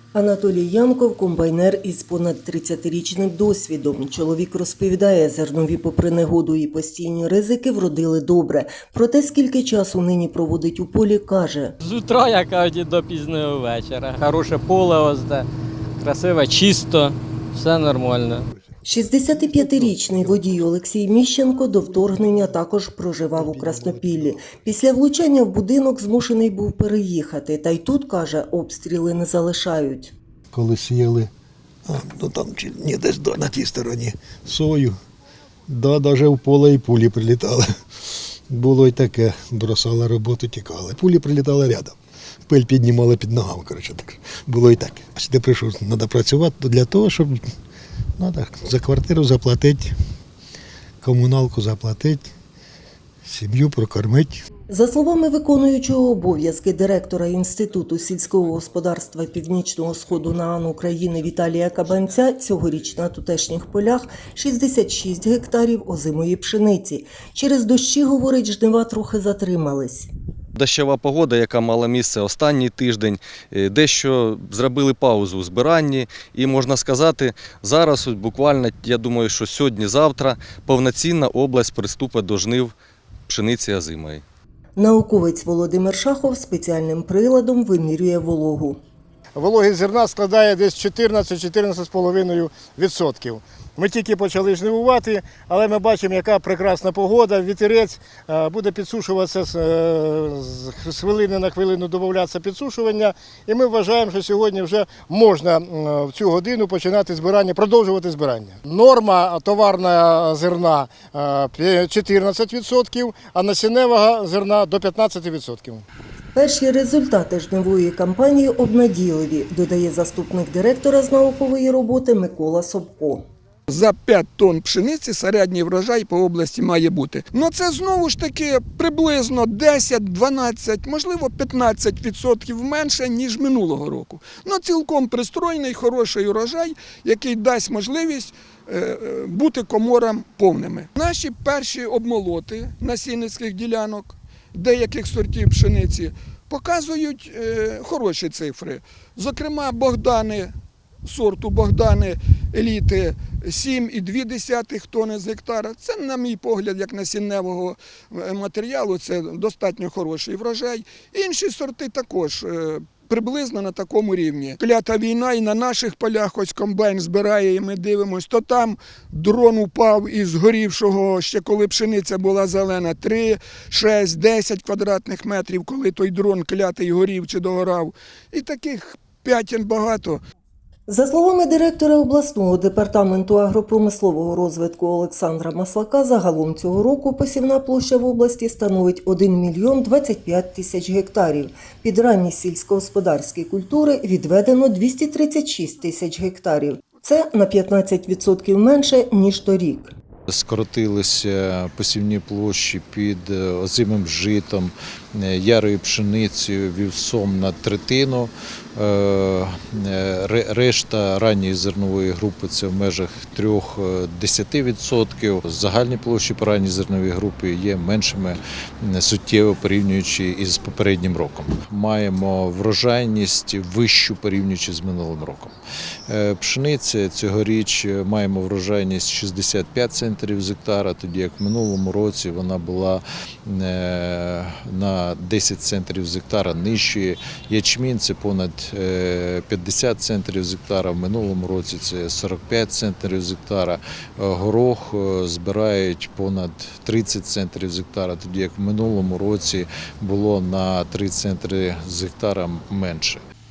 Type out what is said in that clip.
Анатолій Ямков комбайнер із понад 30-річним досвідом. Чоловік розповідає, зернові попри негоду і постійні ризики вродили добре. Проте скільки часу нині проводить у полі, каже. з утра, як кажуть, до пізнього вечора. Хороше поле ось де, красиве, чисто, все нормально. 65-річний водій Олексій Міщенко до вторгнення також проживав у Краснопіллі. Після влучання в будинок змушений був переїхати. Та й тут, каже, обстріли не залишають. коли сіяли, а, ну там чи ні, десь до- на тій стороні сою. Да, навіть в поле і пулі прилітали. Було й таке, бросали роботу, тікали. Пулі прилітали рядом. Пиль піднімали під ногами, коротше так. Було і так. А Сюди прийшов, треба працювати для того, щоб треба за квартиру заплатити, комуналку заплатити, сім'ю прокормити. За словами виконуючого обов'язки директора Інституту сільського господарства Північного Сходу НААН України Віталія Кабанця, цьогоріч на тутешніх полях 66 гектарів озимої пшениці. Через дощі, говорить, жнива трохи затримались. Дощова погода, яка мала місце останній тиждень, е, дещо зробили паузу у збиранні. І можна сказати, зараз буквально, я думаю, що сьогодні-завтра повноцінна область приступить до жнив пшениці озимої. Науковець Володимир Шахов спеціальним приладом вимірює вологу. Вологість зерна складає десь 14-14,5%. Ми тільки почали жнивувати, але ми бачимо, яка прекрасна погода, вітерець е, буде підсушуватися з, е, хвилини на хвилину додаватися підсушування. І ми вважаємо, що сьогодні вже можна в цю годину починати збирання, продовжувати збирання. Норма товарна зерна е, 14%, а насінневого зерна до 15%. Перші результати жнивої кампанії обнадійливі, додає заступник директора з наукової роботи Микола Собко. За 5 тонн пшениці середній врожай по області має бути. Ну це знову ж таки приблизно 10, 12, можливо 15% менше, ніж минулого року. Ну цілком пристройний, хороший урожай, який дасть можливість е, е, бути коморам повними. Наші перші обмолоти насінницьких ділянок деяких сортів пшениці показують е, хороші цифри. Зокрема, Богдани сорту Богдани еліти 7,2 тонни з гектара. Це, на мій погляд, як насінневого е, матеріалу, це достатньо хороший врожай. Інші сорти також. Приблизно на такому рівні. Клята війна і на наших полях ось комбайн збирає, і ми дивимося, то там дрон упав із згорівшого, ще коли пшениця була зелена, 3, 6, 10 квадратних метрів, коли той дрон клятий горів чи догорав. І таких п'ятін багато. За словами директора обласного департаменту агропромислового розвитку Олександра Маслака, загалом цього року посівна площа в області становить 1 мільйон 25 тисяч гектарів. Під ранні сільськогосподарські культури відведено 236 тисяч гектарів. Це на 15% менше, ніж торік. Скоротилися посівні площі під е, озимим житом, ярою пшеницею, вівсом на третину. Е, е, ре- Решта ранньої зернової групи це в межах 3-10%. Загальні площі по ранній зерновій групі є меншими суттєво порівнюючи із попереднім роком. Маємо врожайність вищу порівнюючи з минулим роком. Е, Пшениця цьогоріч е, маємо врожайність 65 центрів з гектара, тоді як в минулому році вона була е, на 10 центрів з гектара нижчою. Ячмінь це понад е, 50 центрів з гектара, в минулому році це 45 центрів з гектара. Е, Горох е, збирають понад 30 центрів з гектара, тоді як в минулому році було на 3 центри з гектара менше.